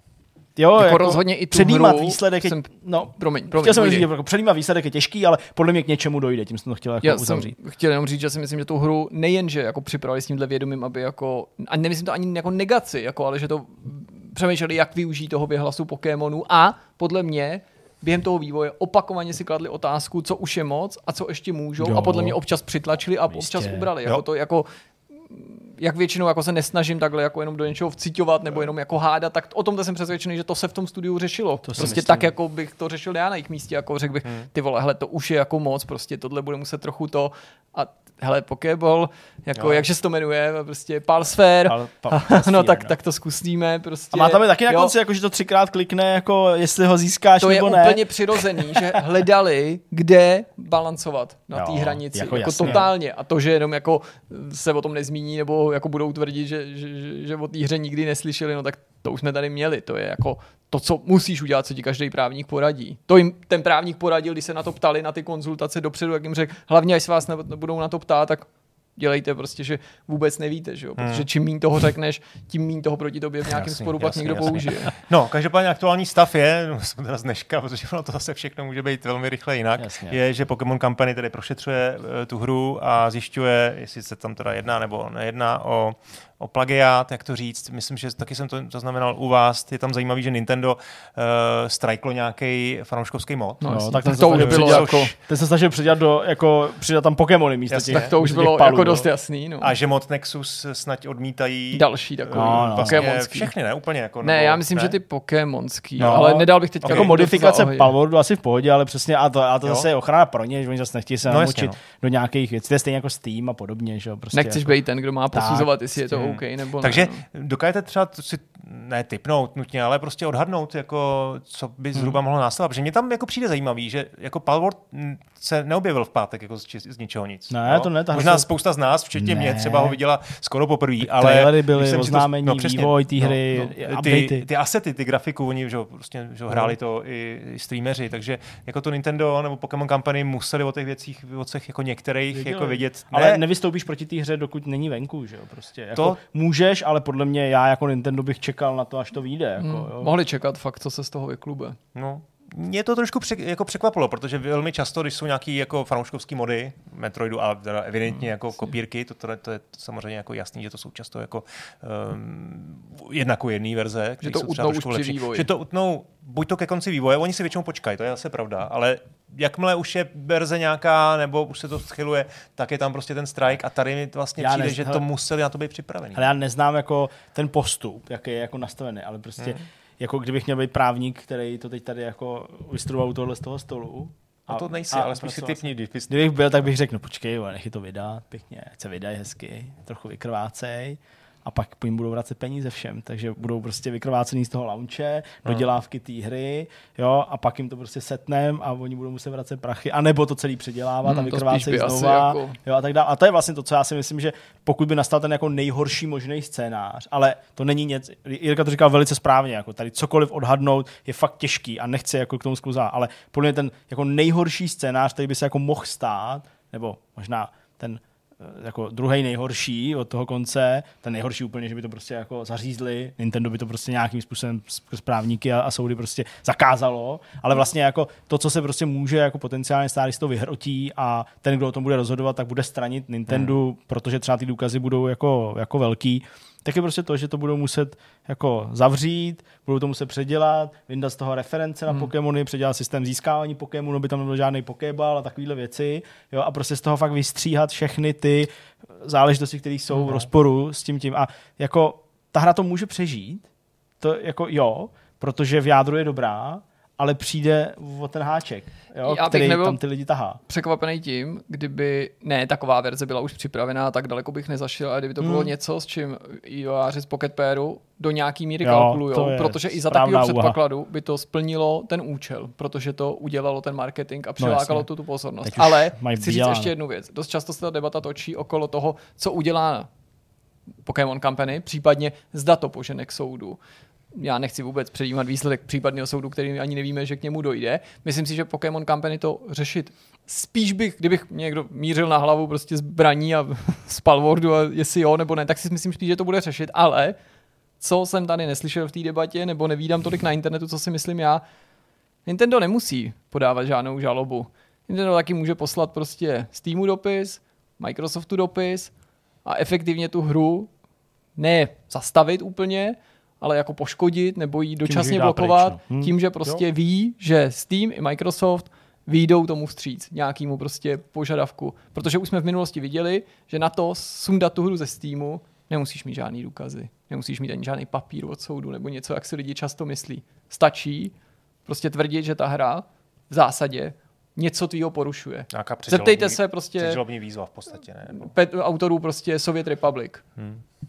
jo, Jako rozhodně i tu předjímat hru výsledek je, jsem- no, Promiň, promiň. chtěl jsem říct, jako předjímat výsledek je těžký, ale podle mě k něčemu dojde, tím jsem to chtěl jako Já jsem uzavřít. chtěl jenom říct, že si myslím, že tu hru nejenže jako připravili s tímhle vědomím, aby jako, a nemyslím to ani jako negaci, jako, ale že to přemýšleli, jak využít toho vyhlasu Pokémonů a podle mě během toho vývoje opakovaně si kladli otázku, co už je moc a co ještě můžou Jo. a podle mě občas přitlačili a Jistě. občas ubrali. Jo. Jako to jako jak většinou jako se nesnažím takhle jako jenom do něčeho vciťovat nebo jenom jako hádat, tak o tomhle jsem přesvědčený, že to se v tom studiu řešilo. To prostě myslím. tak, jako bych to řešil já na jejich místě, jako řekl bych, ty vole, hele, to už je jako moc, prostě tohle bude muset trochu to a hele, Pokéball, jako Jo. jakže se to jmenuje, prostě Palsfér, Ale, pa, no tak, no. tak to zkusíme prostě. A má tam taky na Jo, konci, jako, že to třikrát klikne, jako jestli ho získáš to je nebo ne. úplně přirozený, že hledali, kde balancovat na té hranici, jako jako, jako jasně. totálně. A to, že jenom jako se o tom nezmíní, nebo jako budou tvrdit, že, že, že, že o té hře nikdy neslyšeli, no tak to už jsme tady měli. To je jako to, co musíš udělat, co ti každý právník poradí. To jim ten právník poradil, když se na to ptali na ty konzultace dopředu, jak jim řekl, hlavně až se vás ne- nebudou na to ptát, tak dělejte prostě, že vůbec nevíte, že jo? protože čím méně toho řekneš, tím méně toho proti tobě v nějakém Jasně, sporu pak jasně, někdo jasně. použije. No, každopádně aktuální stav je, jsme teda z dneška, protože ono to zase všechno může být velmi rychle jinak, Jasně. je, že Pokémon Company tedy prošetřuje eh, tu hru a zjišťuje, jestli se tam teda jedná nebo nejedná o, o plagiát, jak to říct. Myslím, že taky jsem to zaznamenal u vás. Je tam zajímavý, že Nintendo uh, strajklo nějaký fanouškovský mod. No, No, tak ten to už bylo jako, Ten se snažil přidat do, jako, přidat tam Pokémony místo těch, tak to už těch bylo palů, jako no. dost jasný. No. A že mod Nexus snad odmítají Další takový No, no. vlastně pokémonský. všechny, ne? Úplně jako, Ne, nebo- já myslím, ne? že ty pokémonský, No. ale nedal bych teď Ok. Jako Okay. modifikace Palworld. Palworldu asi v pohodě, ale přesně, a to, a to Jo. zase je ochrana pro ně, že oni zase nechtějí se No namočit jasně, do nějakých věcí. To je stejně jako Steam a podobně, že jo. Prostě Nechceš jako, být ten, kdo má posuzovat, jestli je to. OK nebo Takže ne. no. dokážete třeba si ne typnout nutně, ale prostě odhadnout, jako, co by zhruba mohlo následovat. Protože mě tam jako přijde zajímavý, že jako Palworld se neobjevil v pátek jako z, či- z ničeho nic. Ne, jo? to ne, Možná se- spousta z nás, včetně Ne. mě, třeba ho viděla skoro poprvé, ale... trailery byly, jsem si to- oznámení, vývoj té no, hry, ty, updatey. ty asety, ty grafiku, oni že, prostě, že jo, hráli to i, i streameři, takže jako to Nintendo nebo Pokémon Company museli o těch věcích, o těch jako některých Věděli. jako vědět. Ale Ne, nevystoupíš proti té hře, dokud není venku, že jo, prostě. Jako To- Můžeš, ale podle mě já jako Nintendo bych čekal na to, až to vyjde. Jako, Hmm, jo. mohli čekat fakt, co se z toho vyklube. No, mě to trošku přek, jako překvapilo, protože velmi často, když jsou nějaký jako fanouškovský mody Metroidu, ale teda evidentně jako kopírky, to, to, to je samozřejmě jako jasný, že to jsou často jako um, jednako jedné verze, které to jsou třeba utnou trošku lepší. vývoji. Že to utnou buď to ke konci vývoje, oni si většinou počkají, to je zase pravda, ale jakmile už je verze nějaká, nebo už se to schyluje, tak je tam prostě ten strike a tady mi vlastně Já přijde, ne- že to museli na to být připravený. Ale já neznám jako ten postup, jaký je jako nastavený, ale prostě Hmm. Jako kdybych měl být právník, který to teď tady jako vystudoval u tohle z toho stolu. A to nejsi, a ale spíš si bys- Kdybych byl, tak bych řekl, no počkej, nech to vydat, pěkně, ať se vydají hezky, trochu vykrvácej a pak jim budou vracet peníze všem, takže budou prostě vykrvácený z toho launche, No. dodělávky té hry, jo, a pak jim to prostě setnem a oni budou muset vracet prachy, anebo to celý předělávat Hmm, a vykrvácejí asi znova, jako- jo, a tak dále. A to je vlastně to, co já si myslím, že pokud by nastal ten jako nejhorší možný scénář, ale to není něco, Jirka to říkal velice správně, jako tady cokoliv odhadnout je fakt těžký a nechci jako k tomu sklouzat, ale podle mě ten jako nejhorší scénář, který by se jako mohl stát, nebo možná ten jako druhý nejhorší od toho konce, ten nejhorší úplně, že by to prostě jako zařízli, Nintendo by to prostě nějakým způsobem skrz právníky a, a soudy prostě zakázalo, ale vlastně jako to, co se prostě může jako potenciálně stát, když to vyhrotí a ten, kdo o tom bude rozhodovat, tak bude stranit Nintendo, hmm. protože třeba ty důkazy budou jako, jako velký, tak je prostě to, že to budou muset jako zavřít, budou to muset předělat, vyndat z toho reference na hmm. Pokémony, předělat systém získávání Pokémonů, by tam nebyl žádný Pokéball a takovéhle věci, jo, a prostě z toho fakt vystříhat všechny ty záležitosti, které jsou v rozporu s tím tím. A jako ta hra to může přežít, to jako jo, protože v jádru je dobrá, ale přijde o ten háček, jo, Já který nebyl- tam ty lidi tahá. překvapený tím, kdyby ne taková verze byla už připravená, tak daleko bych nezašel, a kdyby to bylo Hmm. něco, s čím IOáři z Pocket Pairu do nějaký míry Jo, kalkulujou, protože i za takového předpokladu by to splnilo ten účel, protože to udělalo ten marketing a přilákalo jasně. tu, tu pozornost. Teď Ale chci říct ještě jednu věc. Dost často se ta debata točí okolo toho, co udělá Pokémon Company, případně zda to požene k soudu. Já nechci vůbec předjímat výsledek případného soudu, který ani nevíme, že k němu dojde. Myslím si, že Pokémon Company to řešit spíš bych, kdybych někdo mířil na hlavu prostě zbraní a z Palwordu a jestli jo nebo ne, tak si myslím spíš, že to bude řešit, ale co jsem tady neslyšel v té debatě, nebo nevídám tolik na internetu, co si myslím já, Nintendo nemusí podávat žádnou žalobu. Nintendo taky může poslat prostě Steamu dopis, Microsoftu dopis a efektivně tu hru ne zastavit úplně, ale jako poškodit nebo ji dočasně dá blokovat pryč, no. Hm. tím, že prostě ví, že Steam i Microsoft výjdou tomu vstříc, nějakému prostě požadavku. Protože už jsme v minulosti viděli, že na to sundat tu hru ze Steamu nemusíš mít žádný důkazy. Nemusíš mít ani žádný papír od soudu nebo něco, jak si lidi často myslí. Stačí prostě tvrdit, že ta hra v zásadě něco tvýho porušuje. Nějaká Zeptejte se prostě výzva v podstatě, ne? Pet, autorů prostě Soviet Republic. Hmm.